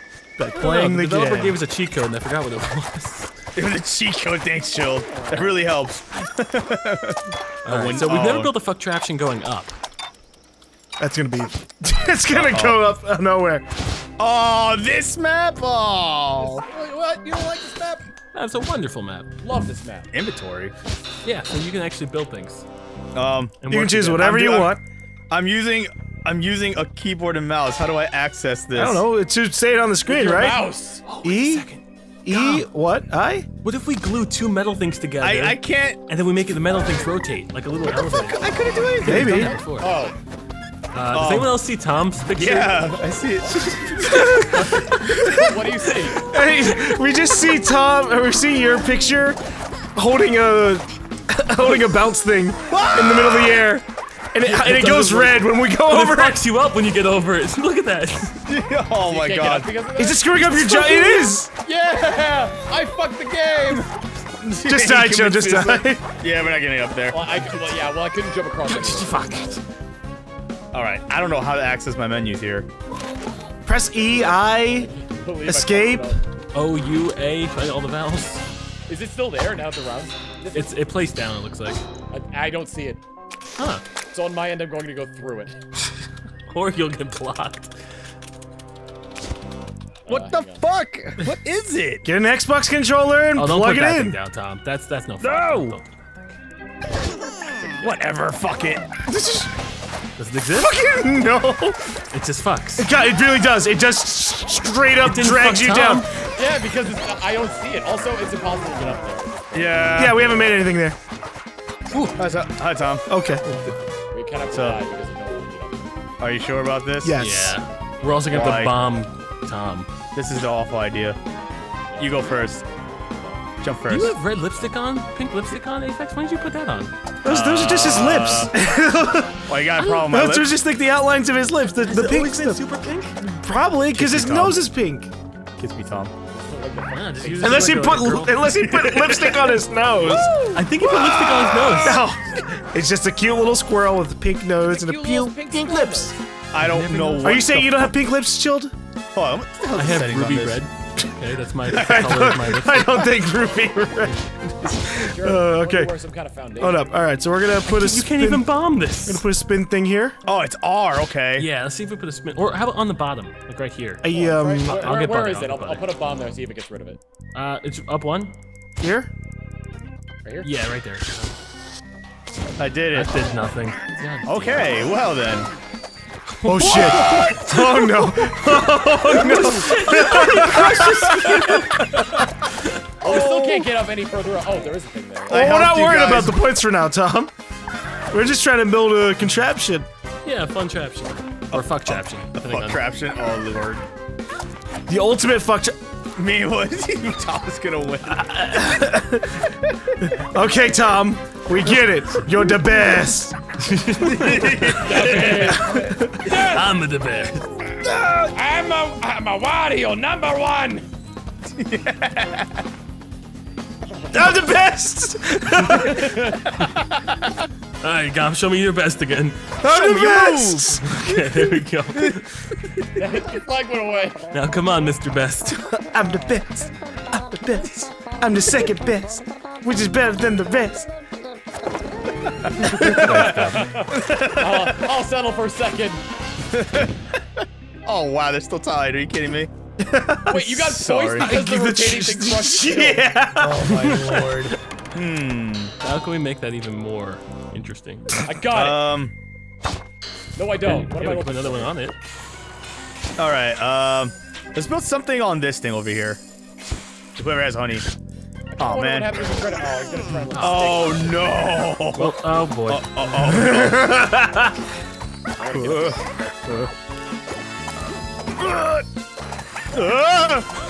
By playing No, the the developer game. gave us a cheat code and I forgot what it was. It was a cheat code, thanks, Chill. That really helps. Alright, so we've never oh. built a fuck traption going up. That's gonna be. it's gonna go up out of nowhere. Oh, this map? Oh. What? You don't like this map? That's a wonderful map. Love this map. Inventory. Yeah, so you can actually build things. Um, And You can choose together. whatever I'm you do- want. I'm using I'm using a keyboard and mouse. How do I access this? I don't know. It should say it on the screen, right? mouse. E. E. What? I. What if we glue two metal things together I, I can't. and then we make it the metal things rotate like a little what elevator? I couldn't do anything. Maybe. Done that. Oh. Uh, does anyone else see Tom's picture? Yeah, I see it. What do you see? Hey, we just see Tom, or we see your picture holding a holding a bounce thing in the middle of the air, and it, and it goes doesn't work. red when we go But over it it. fucks you up when you get over it. Look at that. oh my god. up because Is it screwing up your job? It is. Yeah! I fucked the game! Just die, Joe. Just die. Yeah, we're not getting up there. Well, I, well, yeah, well, I couldn't jump across it. Fuck. All right, I don't know how to access my menus here. Press E, I. Escape. fucked it O U A. Try all the vowels. Is it still there now at the rounds? It's it plays down. It looks like. I, I don't see it. Huh. So on my end, I'm going to go through it. Or you'll get blocked. What Uh, the fuck? What is it? Get an Xbox controller and Oh, don't plug put it that thing in. down, Tom. That's that's no fun. No! Whatever, fuck it. This is. Does it exist? Fucking no. It just fucks. God, it really does. It just straight up drags you Tom. down. Yeah, because it's, I don't see it. Also, it's impossible to get up there. Yeah. Yeah, we haven't made anything there. Hi, Tom. Hi, Tom. Okay. We kind of So- because no one can get up Are you sure about this? Yes. Yeah. We're also gonna have to bomb Tom. This is an awful idea. You go first. Jump Do first. you have red lipstick on? Pink lipstick on, Aphex? When did you put that on? Those, those are just his uh, lips. Oh, you got a problem with my those are just like the outlines of his lips. The, the pink stuff. super pink? Probably because his Tom. nose is pink. Kiss me, Tom. Yeah, just use it Unless he put like a girl. unless he put lipstick on his nose. I think he put lipstick on his nose. No, it's just a cute little squirrel with a pink nose and a cute pink, pink pink lips. I don't know know. what Are you saying you don't have pink lips, Chilled? Oh, on, what the hell I is the have ruby red. Okay, that's my that's the color of my I don't think ruby red. Uh, why don't you okay. Kind of. Hold up. All right, so we're gonna put a You spin. can't even bomb this. We're Gonna put a spin thing here. Oh, it's R, okay. Yeah, let's see if we put a spin. Or how about on the bottom, like right here? A um Right, where, I'll get where butter, is I'll it? I'll, I'll put a bomb there, see if it gets rid of it. Uh, it's up one. here. Right here? Yeah, right there. I did it. That did nothing. Okay, well then. Oh shit! Oh no! Oh, we still can't get up any further. Oh, there is a thing there. I Well, we're not worried guys. about the points for now, Tom. We're just trying to build a contraption. damn. Yeah, fun traption. Or fuck traption. depending Fuck on- traption. Oh lord. The ultimate fuck. Tra- Me was Tom's gonna win. okay, Tom, we get it. You're the best. I'm the best. I'm a, I'm a Wario number one. I'm the best. All right, Gom, show me your best again. I'm the your best! Okay, there we go. Your flag went away. Now come on, Mr. Best. I'm the best. I'm the best. I'm the second best, which is better than the rest. I'll, I'll settle for second. Oh wow, they're still tied. Are you kidding me? Wait, you got Sorry. points because the rotating thing crushed you. Yeah. Oh my lord. Hmm. How can we make that even more interesting? I got Um. it. No, I don't. What Yeah, am I we put another one on it. All right. Um. Let's build something on this thing over here. Whoever has honey. Oh man. What happens if you try to, oh, he's gonna Oh no. Well, oh.